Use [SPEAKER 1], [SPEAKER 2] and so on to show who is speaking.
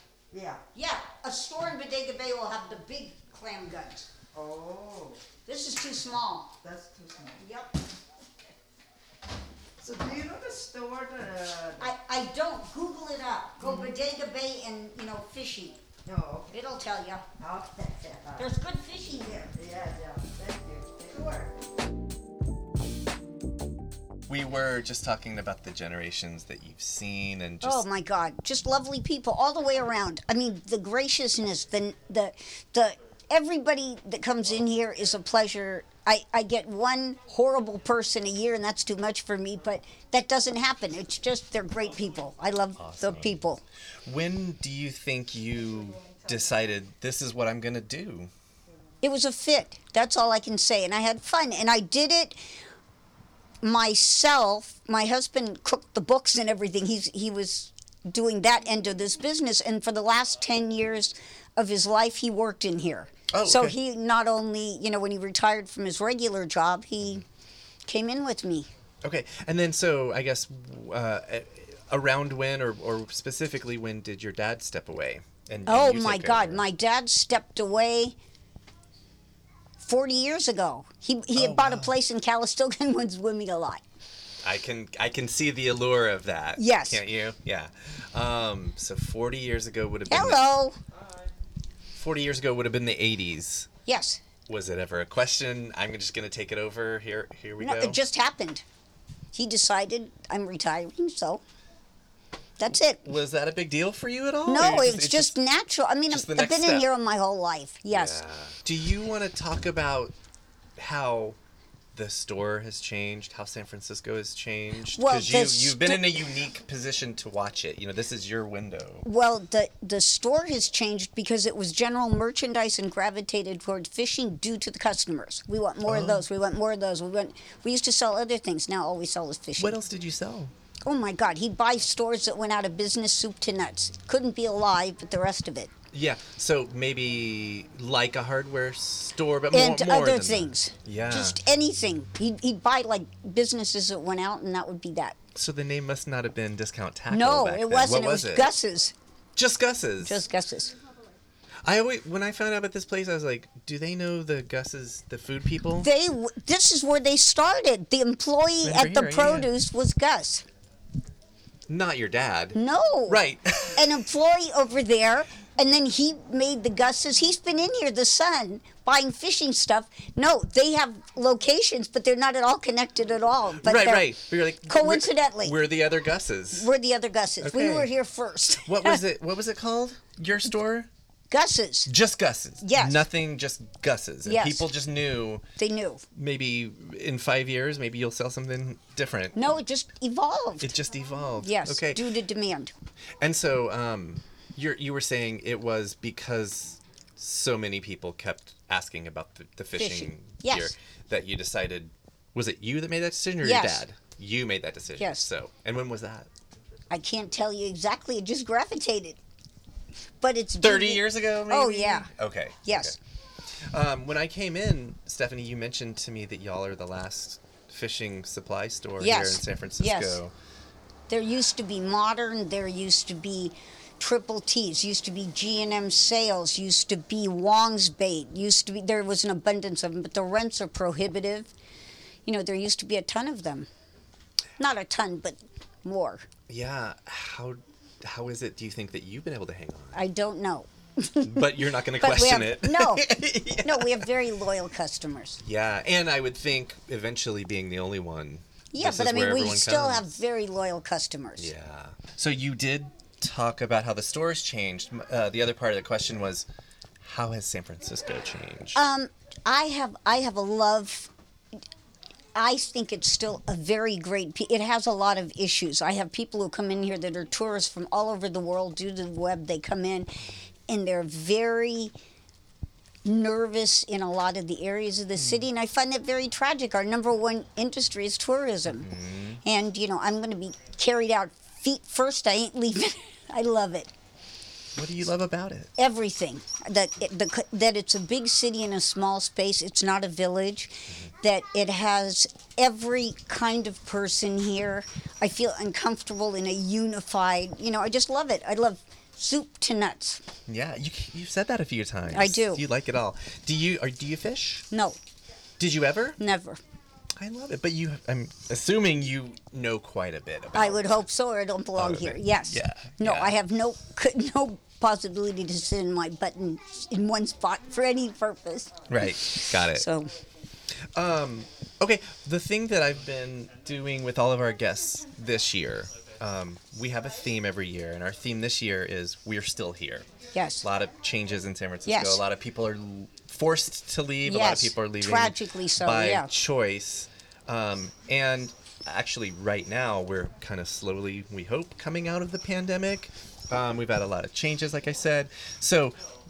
[SPEAKER 1] Yeah.
[SPEAKER 2] Yeah, a store in Bodega Bay will have the big clam guns.
[SPEAKER 1] Oh,
[SPEAKER 2] This is too small.
[SPEAKER 1] that's too small.
[SPEAKER 2] Yep.
[SPEAKER 1] So do you know the store? uh, The,
[SPEAKER 2] I, I don't. Google it up. Go Bodega Bay and, you know, fishing.
[SPEAKER 1] no.
[SPEAKER 2] It'll tell you.
[SPEAKER 1] No. yeah,
[SPEAKER 2] There's good fishing there.
[SPEAKER 1] yeah. Thank you.
[SPEAKER 2] Sure.
[SPEAKER 3] We were just talking about the generations that you've seen and just
[SPEAKER 2] Oh my God! Just lovely people all the way around. I mean, the graciousness, the the the everybody that comes in here is a pleasure. I, I get one horrible person a year, and that's too much for me. But that doesn't happen. It's just they're great people. I love the people.
[SPEAKER 3] When do you think you decided this is what I'm going to do?
[SPEAKER 2] It was a fit. That's all I can say. And I had fun, and I did it myself. My husband cooked the books and everything. He's he was doing that end of this business, and for the last ten years of his life, he worked in here.
[SPEAKER 3] Oh,
[SPEAKER 2] so
[SPEAKER 3] okay.
[SPEAKER 2] he not only you know when he retired from his regular job, he came in with me.
[SPEAKER 3] Okay. And then so I guess uh, around when or, or specifically when did your dad step away? And, and
[SPEAKER 2] Oh
[SPEAKER 3] you
[SPEAKER 2] my
[SPEAKER 3] take
[SPEAKER 2] God!
[SPEAKER 3] over?
[SPEAKER 2] My dad stepped away forty years ago. He he
[SPEAKER 3] Oh,
[SPEAKER 2] had bought a place in Calistoga and was swimming a lot.
[SPEAKER 3] I can I can see the allure of that.
[SPEAKER 2] Yes.
[SPEAKER 3] Can't you? Yeah. Um, so 40 years ago would have been
[SPEAKER 2] Hello.
[SPEAKER 3] 40 years ago would have been the 80s.
[SPEAKER 2] Yes.
[SPEAKER 3] Was it ever a question? I'm just going to take it over. Here here we
[SPEAKER 2] No,
[SPEAKER 3] go.
[SPEAKER 2] it just happened. He decided I'm retiring, so that's it.
[SPEAKER 3] Was that a big deal for you at all?
[SPEAKER 2] No,
[SPEAKER 3] Or you
[SPEAKER 2] it's just natural. I mean,
[SPEAKER 3] just the
[SPEAKER 2] I've I've
[SPEAKER 3] next
[SPEAKER 2] been in
[SPEAKER 3] step.
[SPEAKER 2] here my whole life. Yes.
[SPEAKER 3] Yeah. Do you want to talk about how the store has changed, how San Francisco has changed?
[SPEAKER 2] Well,
[SPEAKER 3] Because you,
[SPEAKER 2] the
[SPEAKER 3] you've been
[SPEAKER 2] sto-
[SPEAKER 3] in a unique position to watch it. You know, this is your window.
[SPEAKER 2] Well, the the store has changed because it was general merchandise and gravitated toward fishing due to the customers. We want more
[SPEAKER 3] Oh.
[SPEAKER 2] of those. We want more of those. We want. We used to sell other things. Now all we sell is fishing.
[SPEAKER 3] What else did you sell?
[SPEAKER 2] Oh my God! He'd buy stores that went out of business, soup to nuts. Couldn't be alive, but the rest of it.
[SPEAKER 3] Yeah, so maybe like a hardware store, but
[SPEAKER 2] and
[SPEAKER 3] more, more
[SPEAKER 2] other
[SPEAKER 3] than that.
[SPEAKER 2] things.
[SPEAKER 3] Yeah.
[SPEAKER 2] Just anything. He'd, he'd buy like businesses that went out, and that would be that.
[SPEAKER 3] So the name must not have been Discount Tackle.
[SPEAKER 2] no,
[SPEAKER 3] back
[SPEAKER 2] it
[SPEAKER 3] then.
[SPEAKER 2] wasn't.
[SPEAKER 3] What
[SPEAKER 2] it was,
[SPEAKER 3] was
[SPEAKER 2] Gus's.
[SPEAKER 3] Just Gus's.
[SPEAKER 2] Just Gus's.
[SPEAKER 3] I always when I found out about this place, I was like, do they know the Gus's, the food people?
[SPEAKER 2] They. w- This is where they started. The employee
[SPEAKER 3] Right
[SPEAKER 2] at the
[SPEAKER 3] here, yeah.
[SPEAKER 2] produce was Gus.
[SPEAKER 3] not your dad.
[SPEAKER 2] No.
[SPEAKER 3] Right.
[SPEAKER 2] An employee over there And then he made the Gus's. He's been in here, the son, buying fishing stuff. No, they have locations, but they're not at all connected at all. But
[SPEAKER 3] right,
[SPEAKER 2] they're-
[SPEAKER 3] right. We were like we're-
[SPEAKER 2] coincidentally.
[SPEAKER 3] We're, the other Gusses.
[SPEAKER 2] We're the other Gus's. We
[SPEAKER 3] Okay.
[SPEAKER 2] were here first.
[SPEAKER 3] what was it? What was it called? Your store?
[SPEAKER 2] Gus's.
[SPEAKER 3] Just Gusses.
[SPEAKER 2] Yes.
[SPEAKER 3] Nothing. Just Gusses. And
[SPEAKER 2] Yes.
[SPEAKER 3] People just knew.
[SPEAKER 2] They knew.
[SPEAKER 3] Maybe in five years, maybe you'll sell something different.
[SPEAKER 2] No, it just evolved.
[SPEAKER 3] It just evolved.
[SPEAKER 2] yes,
[SPEAKER 3] Okay.
[SPEAKER 2] due to demand.
[SPEAKER 3] And so, um, you you were saying it was because so many people kept asking about the, the fishing,
[SPEAKER 2] Fishing. Yes.
[SPEAKER 3] gear that you decided. Was it you that made that decision, or your
[SPEAKER 2] Yes.
[SPEAKER 3] dad? You made that decision.
[SPEAKER 2] Yes.
[SPEAKER 3] So, and when was that?
[SPEAKER 2] I can't tell you exactly. It just gravitated. But it's due
[SPEAKER 3] Thirty
[SPEAKER 2] to-
[SPEAKER 3] years ago. Maybe?
[SPEAKER 2] Oh, yeah.
[SPEAKER 3] Okay.
[SPEAKER 2] Yes.
[SPEAKER 3] okay. Um, when I came in, Stephanie, you mentioned to me that y'all are the last fishing supply store here in
[SPEAKER 2] Yes.
[SPEAKER 3] San Francisco.
[SPEAKER 2] There used to be modern. There used to be triple T's. Used to be G and M sales. Used to be Wong's bait. Used to be there was an abundance of them, but the rents are prohibitive. You know, there used to be a ton of them. Not a ton, but more.
[SPEAKER 3] Yeah. How how is it? Do you think that you've been able to hang on?
[SPEAKER 2] I don't know.
[SPEAKER 3] But you're not going to
[SPEAKER 2] But
[SPEAKER 3] question
[SPEAKER 2] we have
[SPEAKER 3] it.
[SPEAKER 2] no, no. We have very loyal customers.
[SPEAKER 3] Yeah, and I would think eventually being the only one.
[SPEAKER 2] Yeah,
[SPEAKER 3] this
[SPEAKER 2] but
[SPEAKER 3] is
[SPEAKER 2] I mean,
[SPEAKER 3] where
[SPEAKER 2] we
[SPEAKER 3] everyone
[SPEAKER 2] still
[SPEAKER 3] comes.
[SPEAKER 2] have very loyal customers.
[SPEAKER 3] Yeah. So you did talk about how the stores changed. M- Uh, the other part of the question was, how has San Francisco changed?
[SPEAKER 2] Um, I have I have a love. I think it's still a very great. pe- It has a lot of issues. I have people who come in here that are tourists from all over the world due to the web. They come in, and they're very nervous in a lot of the areas of the city, and I find that very tragic. Our number one industry is tourism, and you know I'm going to be carried out feet first. I ain't leaving. I love it
[SPEAKER 3] what do you love about it?
[SPEAKER 2] everything that it, the, c- that it's a big city in a small space it's not a village
[SPEAKER 3] Mm-hmm.
[SPEAKER 2] that it has every kind of person here i feel uncomfortable in a unified you know i just love it i love soup to nuts
[SPEAKER 3] Yeah, you you've said that a few times.
[SPEAKER 2] I do.
[SPEAKER 3] You like it all. Do you or do you fish?
[SPEAKER 2] no
[SPEAKER 3] Did you ever?
[SPEAKER 2] never
[SPEAKER 3] I love it, but you I'm assuming you know quite a bit about.
[SPEAKER 2] i would hope so or i don't belong
[SPEAKER 3] Oh,
[SPEAKER 2] here
[SPEAKER 3] okay.
[SPEAKER 2] yes
[SPEAKER 3] Yeah,
[SPEAKER 2] no
[SPEAKER 3] yeah.
[SPEAKER 2] i have no could no possibility to sit in my button in one spot for any purpose
[SPEAKER 3] Right. Got it.
[SPEAKER 2] so
[SPEAKER 3] Okay, the thing that I've been doing with all of our guests this year, um, we have a theme every year, and our theme this year is "We're Still Here."
[SPEAKER 2] yes
[SPEAKER 3] A lot of changes in San Francisco.
[SPEAKER 2] Yes.
[SPEAKER 3] A lot of people are l- forced to leave. A lot of
[SPEAKER 2] Yes,
[SPEAKER 3] people are leaving
[SPEAKER 2] tragically so,
[SPEAKER 3] by
[SPEAKER 2] yeah.
[SPEAKER 3] choice. Um, and actually, right now we're kind of slowly, we hope, coming out of the pandemic. Um, we've had a lot of changes, like I said. So,